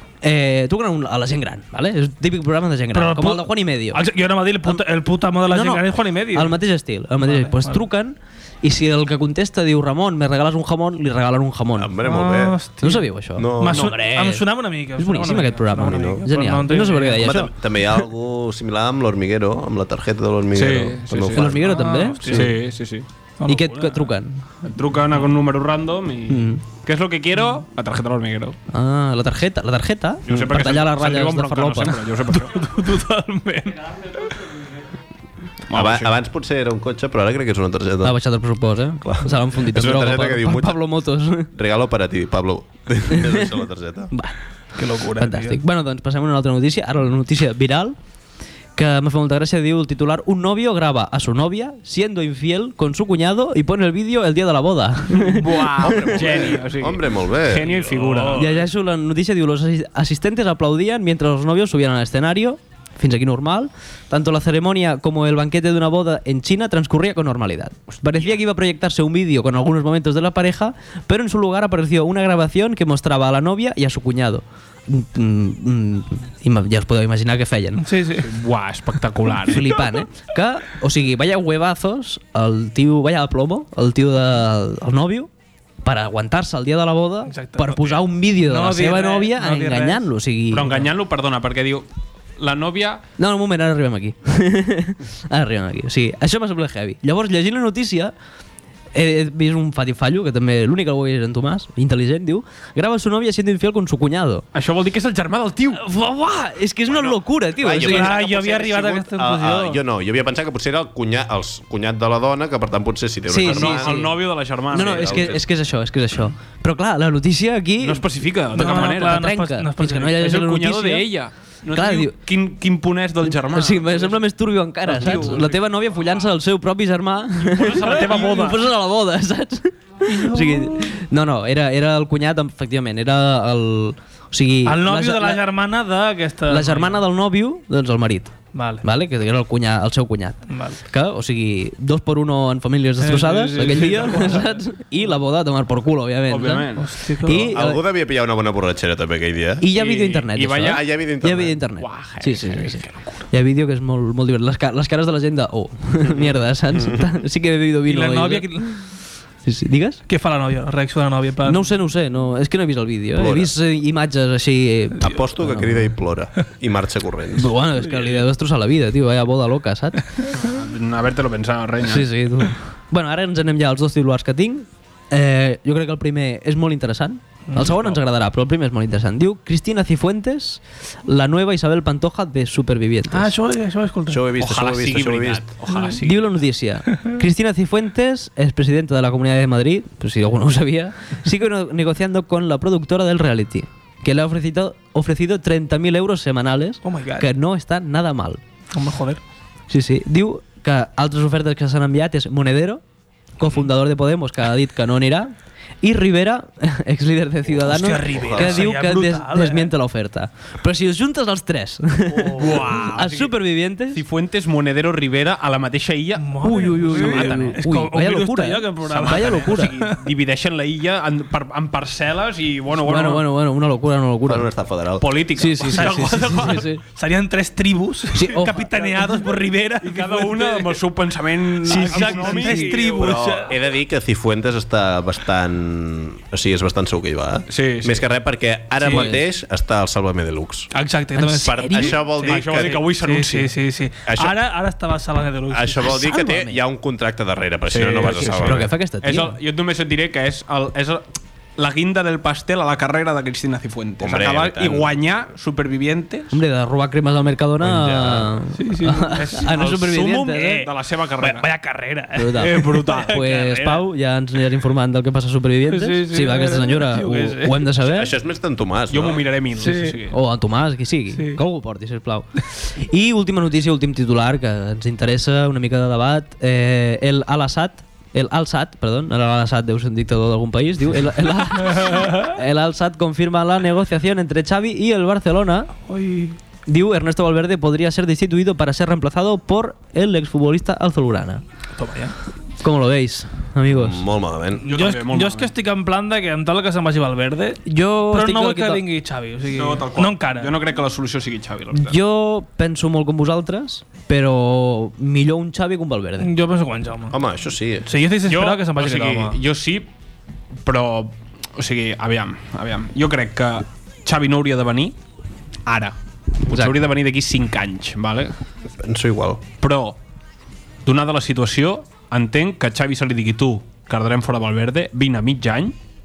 Eh, truquen a, un, a la gent gran, ¿vale? és un típic programa de gent gran, Però el com pu- el de Juan i Medio. El, jo anava a dir, el puta, el puta amo de la gent gran és Juan i Medio. El mateix estil. El mateix, vale, pues truquen i si el que contesta diu Ramon, me regales un jamón, li regalen un jamón. Hombre, molt bé. No ho sabíeu, això? No. M'ha M'ha su- hombre. Em sonava una mica. em És sonava boníssim, aquest una mica, programa. em sonava una mica, Genial. però en No tenia sé per què idea. deia Home, això. tam- també hi ha alguna similar amb l'Hormiguero, amb la targeta de l'Hormiguero. Sí, sí, També ho sí. fan. L'Hormiguero també? Sí, sí, sí. I què et truquen? Et truquen a un número random i... Mm. ¿Qué es lo que quiero? La tarjeta del hormiguero. Ah, la targeta, la targeta? Jo sé per perquè tallar les se'n- se'n ratlles diuen de broncano farlopa. sempre, Jo ho sé per què. Totalment. Aba abans potser era un cotxe, però ara crec que és una targeta. Ha baixat el pressupost, eh? Clar. Se l'han fundit. És una Però targeta per- que diu per mucho. Pablo Motos. Regalo para ti, Pablo. És això, la targeta. Va, Que locura. fantàstic. Bueno, doncs passem a una altra notícia. Ara la notícia viral, que m'ha fet molta gràcia, diu el titular Un novio graba a su novia siendo infiel con su cuñado y pone el vídeo el día de la boda. Buah, geni, o sigui, Hombre, molt Ah, bé. genio y figura. Oh. Llegeixo la notícia, diu Los asistentes aplaudían mientras los novios subían al escenario Fins aquí normal. Tanto la ceremonia como el banquete de una boda en China transcurría con normalidad. Pues Parecía que iba a proyectarse un vídeo con algunos momentos de la pareja, pero en su lugar apareció una grabación que mostraba a la novia y a su cuñado. Mm, mm, mm, ima- ja us podeu imaginar què feien. Sí, sí. Buah, espectacular. eh? Flipant, eh? Que, o sigui, vaya huevazos, el tio, vaya plomo, el tio del el nòvio, per aguantar-se el dia de la boda, Exacte, per no posar un vídeo de no la dir seva res, nòvia no dir res. enganyant-lo, o sigui... Però enganyant-lo, perdona, perquè diu la nòvia... No, un moment, ara arribem aquí. ara arribem aquí. O sigui, això m'ha semblat heavy. Llavors, llegint la notícia, he vist un fatifallo, que també l'únic que ho és en Tomàs, intel·ligent, diu, grava su novia siendo infiel con su cuñado. Això vol dir que és el germà del tio. Uah, uah, és que és una locura, tio. Clar, o jo sigui, pensava ah, que jo havia potser arribat a hagués aquesta sigut, ah, conclusió. ah, jo no, jo havia pensat que potser era el cunyat, els cunyat de la dona, que per tant potser si té una Sí, El, no, germana... Ah, el nòvio de la germana. no, no, és que, és que és això, és que és això. Però clar, la notícia aquí... No especifica, de no, cap no, manera. clar, no es pot- trenca, no es pot fins que no dir. és llegeixes el la cunyado notícia. d'ella. No Clar, Clar, diu, diu- quin, quin ponès del germà. O sigui, me sembla més turbio encara, No, saps? tio. La teva nòvia follant-se del seu propi germà. poses a la teva boda. I ho poses a la boda, saps? O sigui, no, no, era, era el cunyat, efectivament, era el... O sigui, El nòvio ge- de la germana d'aquesta... La germana del nòvio, doncs el marit. Vale. Vale? Que era el, cunyat, el seu cunyat. Vale. Que, o sigui, dos per uno en famílies destrossades sí, sí, aquell sí, dia, saps? I la boda a tomar por culo, òbviament. saps? Òbviament. Hòstia, que... I, Algú devia pillar una bona borratxera també aquell dia. eh? i hi ha I- vídeo a internet. i d'això, ballar- eh? Ah, hi ha vídeo a Hi ha vídeo a internet. internet. Uah, sí, sí, sí, sí. Hi ha vídeo que és molt, molt divertit. Les, ca les cares de la gent de... Oh, mierda, saps? Mm. sí que he bebido I vino. la nòvia... I... Sí, sí. Digues? Què fa la nòvia? La reacció de la nòvia? en Plan... No ho sé, no ho sé. No, és que no he vist el vídeo. Eh? He Plora. vist eh, imatges així... eh, Aposto que crida i plora. I marxa corrents. Però bueno, és que li deu destrossar la vida, tio. Vaya boda loca, saps? Haver-te-lo pensat, reina. Sí, sí, tu. Bueno, ara ens anem ja als dos titulars que tinc. Eh, jo crec que el primer és molt interessant. Mm. El segon ens agradarà, però el primer és molt interessant. Diu Cristina Cifuentes, la nueva Isabel Pantoja de Supervivientes. Ah, això, això ho he escoltat. Això ho he vist, Ojalá això ho he vist, sigui això ho he veritat. vist. Ojalá sigui. Diu la noticia. Cristina Cifuentes es presidenta de la Comunidad de Madrid, pues si alguno lo sabía, sigue no- negociando con la productora del reality, que le ha ofrecido, ofrecido 30.000 euros semanales, Oh my God. que no está nada mal. Home, joder. Sí, sí. Diu que altres ofertes que s'han enviat és Monedero, cofundador de Podemos, que ha dit que no anirà, i Rivera, exlíder de Ciudadanos, Hòstia, Rivera, que diu seria que des, brutal, eh? desmienta l'oferta. Però si us juntes els tres, oh. Uau. els supervivientes... Cifuentes, Monedero, Rivera, a la mateixa illa. Ui, ui, ui, ui, Maten, ui. eh? És que Ui, ho- ho vaya miro locura, està eh? allò que programa. Vaya locura. Divideixen la illa en, per, en parcel·les i, bueno, bueno, Bueno, bueno, bueno, una locura, una locura. Fan un estat federal. política. Sí, sí, sí, sí, sí, sí, sí. Serien tres tribus Sí, oh. capitaneados por Rivera. I cada una amb el seu pensament Sí, sí, econòmic tres i- tribus. Però he de dir que Cifuentes està bastant... O sigui, és bastant segur que hi va. eh? Sí, sí. Més que res perquè ara Sí. mateix està al Salvament Deluxe. Exacte. que també- Per, això vol dir Això vol dir que avui s'anuncia. Sí, sí, sí. sí. Això- Ara, ara estava a sala de Deluxe. Això vol dir que té, Sálvame. hi ha un contracte darrere, per això no vas a Però què Salvament. fa aquesta És tia? el, jo només et diré que és, el, és el, la guinda del pastel a la carrera de Cristina Cifuentes. Hombre, Acabar i tant. i guanyar Supervivientes Hombre, de robar cremes al Mercadona a, Sí, sí. és Ah, a no el súmum supervivientes, eh? de la seva Vaya, carrera. vaya carrera. eh? Brutal. Eh, brutal. Pues, Pau, ja ens aniràs informant del que passa a Supervivientes. Sí, sí, si va a aquesta veure, senyora, tio, ho, que és, eh? ho hem de saber. Això és més d'en Tomàs, Jo m'ho no? miraré mil. Sí. o sigui. O en Tomàs, qui sigui. Sí. Sí. Que algú ho porti, sisplau. I última notícia, últim titular, que ens interessa una mica de debat. Eh, el Al-Assad, el Al-Assad, perdó, Al-Assad deu ser un dictador d'algun país, diu, el, el, el Al-Assad confirma la negociación entre Xavi y el Barcelona. Ui. Diu, Ernesto Valverde podría ser destituido para ser reemplazado por el exfutbolista alzolurana. Toma, ja. ¿Cómo lo veis, amigos? Mm. Molt malament. Jo, Jo, també, molt jo és que estic en plan de que em tal que se'n vagi Valverde, Jo però estic no del vull que quinto- vingui Xavi. O sigui, No, tal qual. no encara. Jo no crec que la solució sigui Xavi, la veritat. Jo penso molt com vosaltres, però millor un Xavi que un Valverde. jo penso que guanys, home. Home, això sí. Sí, jo estic desesperat que se'n o vagi sigui, aquest home. jo sí, però... O sigui, aviam, aviam. Jo crec que Xavi no hauria de venir ara. Potser Exacte. hauria de venir d'aquí 5 anys, vale? Penso igual. però donada la situació, entenc que a Xavi se li digui tu, quedarem fora Valverde, vine a mig any,